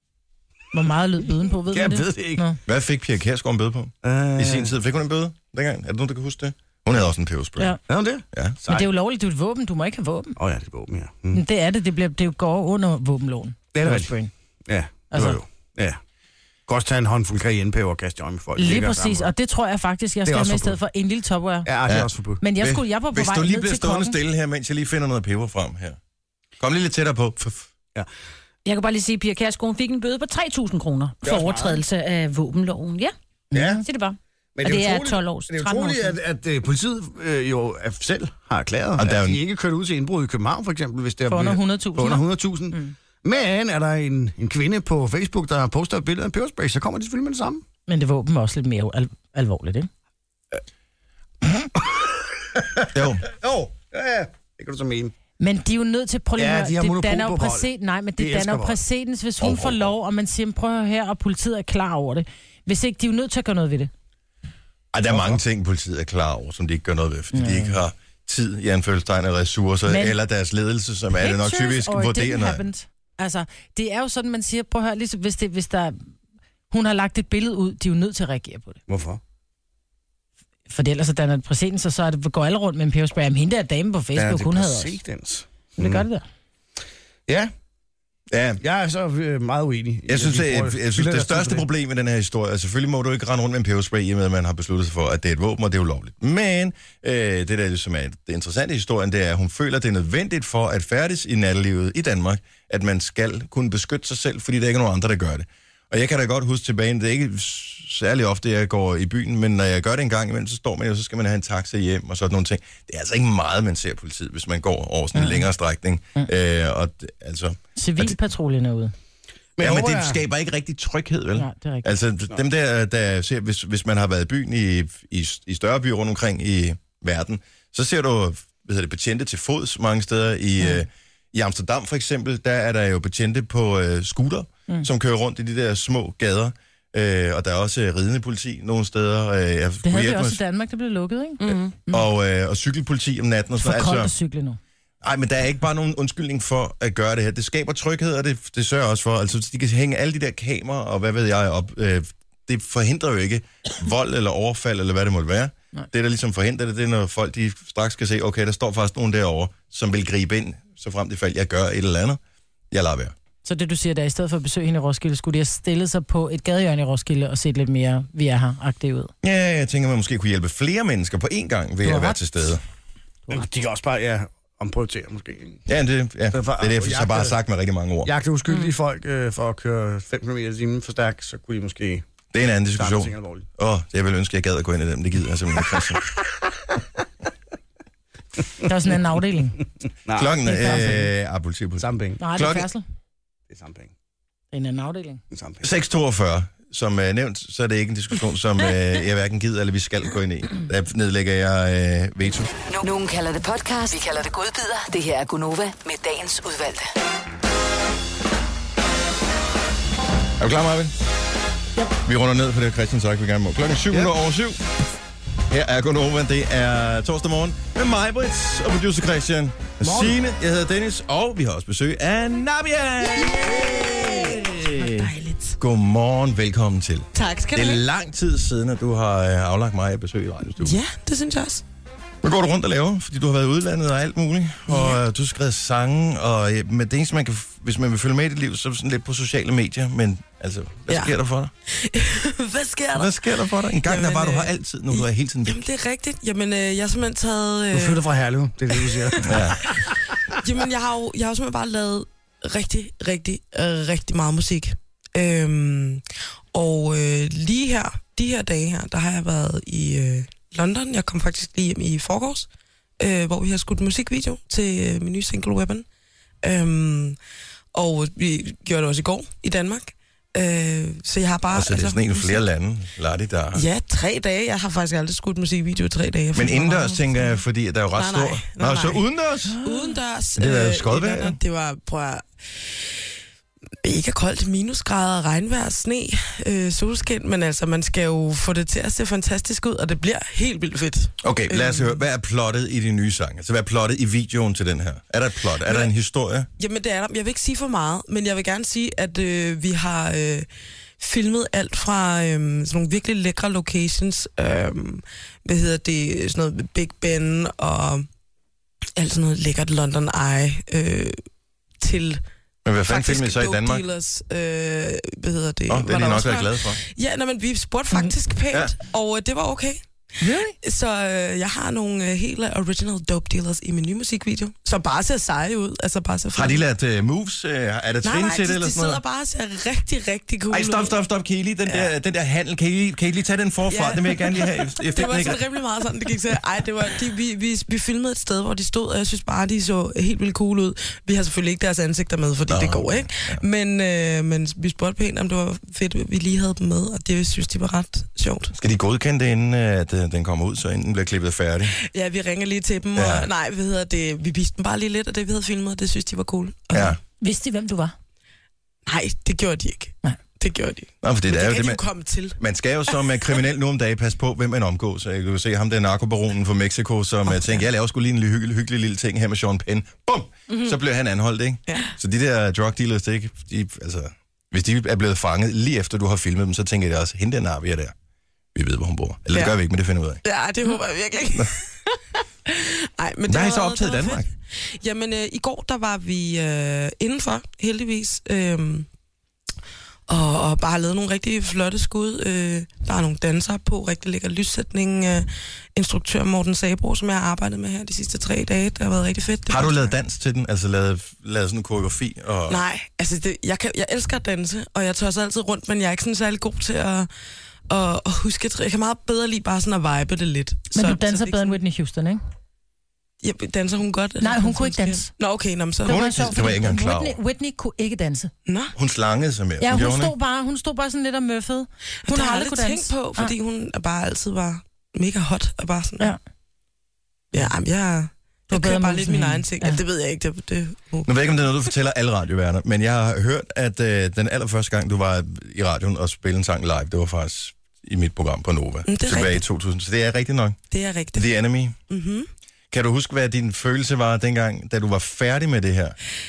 Hvor meget lød lyden på, ved Jeg man det? ved det ikke. Nå. Hvad fik Pia Kjærsgaard en bøde på? Øh, I sin tid fik hun en bøde dengang? Er der nogen, der kan huske det? Hun havde også en peberspray. Ja. Ja. Er hun det? ja. Men det er jo lovligt, du er et våben. Du må ikke have våben. Åh oh, ja, det er våben, ja. Mm. Men det er det. Det, bliver, det går under våbenloven. Det er det rigtigt. Pebersprayen. Ja, det Altså- altså... var jo. Ja. kan også tage en håndfuld cayenne og kaste i øjnene på folk. Lige Det er præcis, der og det tror jeg faktisk, jeg skal også have med i forbudt. stedet for en lille topware. samme. Ja, det er Ja. også forbudt. Men jeg, skulle, jeg var på Hvis vej du lige ned bliver til stående kokken. stille her, mens jeg lige finder noget peber frem her. Kom lige lidt tættere på. Fuf. Jeg kan bare lige sige, at Pia Kærsgaard fik en bøde på 3.000 kroner for overtrædelse af våbenloven. Ja, Ja, sig det bare. men Og det er 12 år, Det er 13 år utroligt, at, siden. at, at politiet øh, jo er- selv har erklæret, Og der er at jo de en- ikke kørt ud til indbrud i København, for eksempel, hvis det er For under blevet- 100.000, for under 100.000. Mm. Men er der en, en kvinde på Facebook, der poster et billede af en peberspray, så kommer de selvfølgelig med det samme. Men det våben var også lidt mere al- alvorligt, ikke? Jo. Jo, ja, ja. Det kan du så mene. Men de er jo nødt til, prøv lige Ja, at høre, de har det monopol danner på jo vold. præcedens, nej, men De det danner elsker jo vold. præcedens, hvis hun får lov, og man siger, prøv at høre her, og politiet er klar over det. Hvis ikke, de er jo nødt til at gøre noget ved det. Ej, der er mange ting, politiet er klar over, som de ikke gør noget ved, fordi de ikke har tid, i anfølgelsestegn og ressourcer, Men- eller deres ledelse, som er det nok Pictures typisk or it didn't vurderende. happened. Altså, det er jo sådan, man siger, prøv at høre, ligesom, hvis, det, hvis der, hun har lagt et billede ud, de er jo nødt til at reagere på det. Hvorfor? For ellers så danner det præcedens, og så er det, går alle rundt med en peberspray. Jamen, hende der dame på Facebook, ja, hun havde også. præcedens. Men det gør det der. Ja, Ja, jeg er så øh, meget uenig. jeg synes, de jeg, bruger- jeg, jeg fylder synes det deres tid på største problem med den her historie, altså selvfølgelig må du ikke rende rundt med en peberspray, i og med at man har besluttet sig for, at det er et våben, og det er ulovligt. Men øh, det, der ligesom er det interessante i historien, det er, at hun føler, det er nødvendigt for at færdes i nattelivet i Danmark, at man skal kunne beskytte sig selv, fordi der ikke er nogen andre, der gør det. Og jeg kan da godt huske tilbage, det er ikke særlig ofte, jeg går i byen, men når jeg gør det en gang imellem, så står man jo, så skal man have en taxa hjem og sådan nogle ting. Det er altså ikke meget, man ser politiet, hvis man går over sådan en længere strækning. Øh, og d- altså, Civilpatruljen er ude. men, ja, jeg men håber, det jeg- skaber ikke rigtig tryghed, vel? Nej, det er rigtigt. Altså, dem der, der ser, hvis, hvis man har været i byen i, i, i større byer rundt omkring i verden, så ser du hvad hedder det, betjente til fods mange steder. I, mm. øh, I Amsterdam for eksempel, der er der jo betjente på øh, scooter, mm. som kører rundt i de der små gader. Øh, og der er også øh, ridende politi nogle steder. Øh, jeg Det kunne havde vi hjælpe også i mig- Danmark, der blev lukket, ikke? Mm. og, øh, og cykelpoliti om natten og For sådan noget. koldt at Altså, cykle nu. ej, men der er ikke bare nogen undskyldning for at gøre det her. Det skaber tryghed, og det, det sørger også for. Altså, de kan hænge alle de der kameraer, og hvad ved jeg, op. Øh, det forhindrer jo ikke vold eller overfald, eller hvad det måtte være. Nej. Det, der ligesom forhindrer det, det er, når folk de straks kan se, okay, der står faktisk nogen derovre, som vil gribe ind, så frem til fald, jeg gør et eller andet. Jeg lader være. Så det du siger, der i stedet for at besøge hende i Roskilde, skulle de have stillet sig på et gadehjørne i Roskilde og set lidt mere, vi er her, agtigt ud. Ja, jeg tænker, man måske kunne hjælpe flere mennesker på én gang ved Du har at være ret. til stede. Men De kan også bare, ja, omprioritere måske. ikke? Ja, det, ja. det for- er det, jeg så bare sagt med rigtig mange ord. Jagte uskyldige mm. folk øh, for at køre 5 km i timen for stærkt, så kunne de måske... Det er en anden Der er diskussion. ting alvorligt. Åh, oh, jeg vil ønske, at jeg gad at gå ind i dem. Det gider jeg simpelthen ikke, Christian. Der er sådan en afdeling. Nej, Klokken det er er... Øh, ah, politi, politi. samme penge. Det Nej, det er Klokken- færdsel. er samme penge. Det er en anden afdeling. Det er samme penge. 6.42, som er nævnt, så er det ikke en diskussion, som øh, jeg hverken gider eller vi skal gå ind i. Der nedlægger jeg øh, veto. No- Nogen kalder det podcast, vi kalder det godbider. Det her er Gunova med dagens udvalgte. Er du klar, Marvin? Ja. Vi runder ned på det, Christian sagt, vi gerne må. Klokken 7 Ja. ja. over 7. Her er Gunova, det er torsdag morgen med mig, Brits, og producer Christian. Og Signe, jeg hedder Dennis, og vi har også besøg af Nabia. Dejligt. Godmorgen, velkommen til. Tak skal Det du er have. lang tid siden, at du har øh, aflagt mig at besøge i radiostudiet. Ja, det synes jeg også. Hvad går du rundt og laver? Fordi du har været i udlandet og alt muligt, og øh, du har skrevet sange, og øh, men det eneste, man kan, f- hvis man vil følge med i dit liv, så er det sådan lidt på sociale medier, men altså, hvad ja. Ja. sker der for dig? Hvad sker der? Hvad sker der for dig? En gang Jamen, der var du øh, her altid, nu er du her hele tiden væk. Jamen, det er rigtigt. Jamen, øh, jeg har simpelthen taget... Du Øh, flytter fra Herlev, det er det, du siger. Ja. jamen, jeg har, jo, jeg har jo simpelthen bare lavet rigtig, rigtig, øh, rigtig meget musik. Øhm, og øh, lige her, de her dage her, der har jeg været i øh, London. Jeg kom faktisk lige hjem i forgårs, øh, hvor vi har skudt en musikvideo til øh, min nye single Weapon. Øhm, og vi gjorde det også i går i Danmark. Øh, så jeg har bare... altså, Og så er det sådan en i flere lande, Lottie, der har- Ja, tre dage. Jeg har faktisk aldrig skudt musikvideo i tre dage. Jeg Men føler mig indendørs, meget- tænker jeg, fordi der er jo ret Nej, nej. stor... Nej, Nå, så nej. udendørs? Udendørs. Det er øh, Skodberg, i London, Det var, prøv at, mega koldt, minusgrader, regnvejr, sne, øh, solskin, men altså, man skal jo få det til at se fantastisk ud, og det bliver helt vildt fedt. Okay, lad os Øh. høre. Hvad er plottet i de nye sange? Altså, hvad er plottet i videoen til den her? Er der et plot? Er der en historie? Jamen, det er der. Jeg vil ikke sige for meget, men jeg vil gerne sige, at øh, vi har øh, filmet alt fra øh, sådan nogle virkelig lækre locations. Øh, hvad hedder det? Sådan noget Big Ben og alt sådan noget lækkert London Eye øh, til Men hvad fanden Faktisk filmede I så i dope Danmark? Åh, Dealers, øh, hvad hedder det? oh, var det er der de nok også været fra. glade for. Ja, nej, men vi spurgte faktisk pænt, Ja. og øh, det var okay. Really? Så øh, jeg har nogle øh, hele original dope dealers i min nye musikvideo, som bare ser seje ud. Altså bare ser Har de fede ud. lært uh, moves? Øh, er der Nej, trin nej, til det de, eller sådan de sidder noget? bare og ser rigtig, rigtig cool Ej, stop, ud. stop, stop. Kan I lige den, der, den der handel? Kan I, lige- kan I lige tage den forfra? Ja. Den vil jeg gerne lige have. Jeg Det fik var den ikke. sådan rimelig meget sådan, det gik til. Ej, det var, de, vi, vi, vi filmede et sted, hvor de stod, og jeg synes bare, de så helt vildt cool ud. Vi har selvfølgelig ikke deres ansigter med, fordi Nå, det går, ikke? Men, øh, men vi spurgte pænt, om det var fedt, at vi lige havde dem med, og det synes de var ret sjovt. Skal de godkende det, inden øh, at øh, den kommer ud, så inden den bliver klippet færdig? Ja, vi ringer lige til dem, Ja. ja. og nej, vi, hedder det, vi viste dem bare lige lidt af det, vi havde filmet, og det synes de var cool. Og Ja. Vidste de, hvem du var? Nej, det gjorde de ikke. Nej. Det gjorde de. Nå, for det, Det er jo kan det, de jo man, komme til. man skal jo som øh, kriminel nu om dagen passe på, hvem man omgås. Øh, Du kan se ham, der narkobaronen fra Mexico, som oh, tænkte, jeg laver sgu lige en lille hyggelig, hyggelig lille ting her med Sean Penn. Bum! Mm-hmm. Så blev han anholdt, ikke? Mhm. Ja. Så de der drug dealers, det er ikke, de, altså, hvis de er blevet fanget lige efter, du har filmet dem, så tænker jeg også, hende der nar, vi er der. Vi ved, hvor hun bor. Eller ja. Ja. det gør vi ikke, men det finder vi ud af. Ja, det håber jeg virkelig ikke. Ej, men det Hvad har I var- så optaget i det var Danmark? fedt. Jamen, øh, i går der var vi øh, indenfor, heldigvis, øh, og, og bare lavet nogle rigtig flotte skud. Øh, der er nogle dansere på, rigtig lækker lyssætning. Øh, instruktør Morten Sabro, som jeg har arbejdet med her de sidste tre dage, det har været rigtig fedt. Det Har du var- lavet dans til den? Altså lavet, lavet sådan en koreografi? Og... Nej, altså det, jeg, kan, jeg elsker at danse, og jeg tør også altid rundt, men jeg er ikke sådan særlig god til at, at, at huske. Jeg kan meget bedre lide bare sådan at vibe det lidt. Men Så- du så det er danser ikke bedre end Whitney Houston, ikke? Ja, danser hun godt? eller Nej, hun hvordan kunne ikke skal- danse. Nå, okay, nå, men så... Hun- meget sjovt, det var jeg ikke engang fordi klar over. Whitney, Whitney kunne ikke danse. Nå, Hun slangede sig med. Ja, gjorde hun stod, bare, hun stod bare sådan lidt og møffede. Hun hun har har aldrig aldrig kunne danse. tænkt på, fordi hun er bare altid var mega hot og bare sådan... Ah, Ja. Ja, ja jamen, jeg... var Jeg bedre kører bare mus lidt end min hende. egen ting. Ja. Ja. Det ved jeg ikke. Det, det, uh. Nu ved jeg ikke, om det er noget, du fortæller alle radioværter, men jeg har hørt, at øh, den allerførste gang, du var i radioen og spillede en sang live, det var faktisk i mit program på Nova. Mm, det er tilbage rigtigt. i 2000. Så det er rigtigt nok. det er rigtigt. The Enemy. Mm-hmm. Kan du huske, hvad din følelse var dengang, da du var færdig med det her?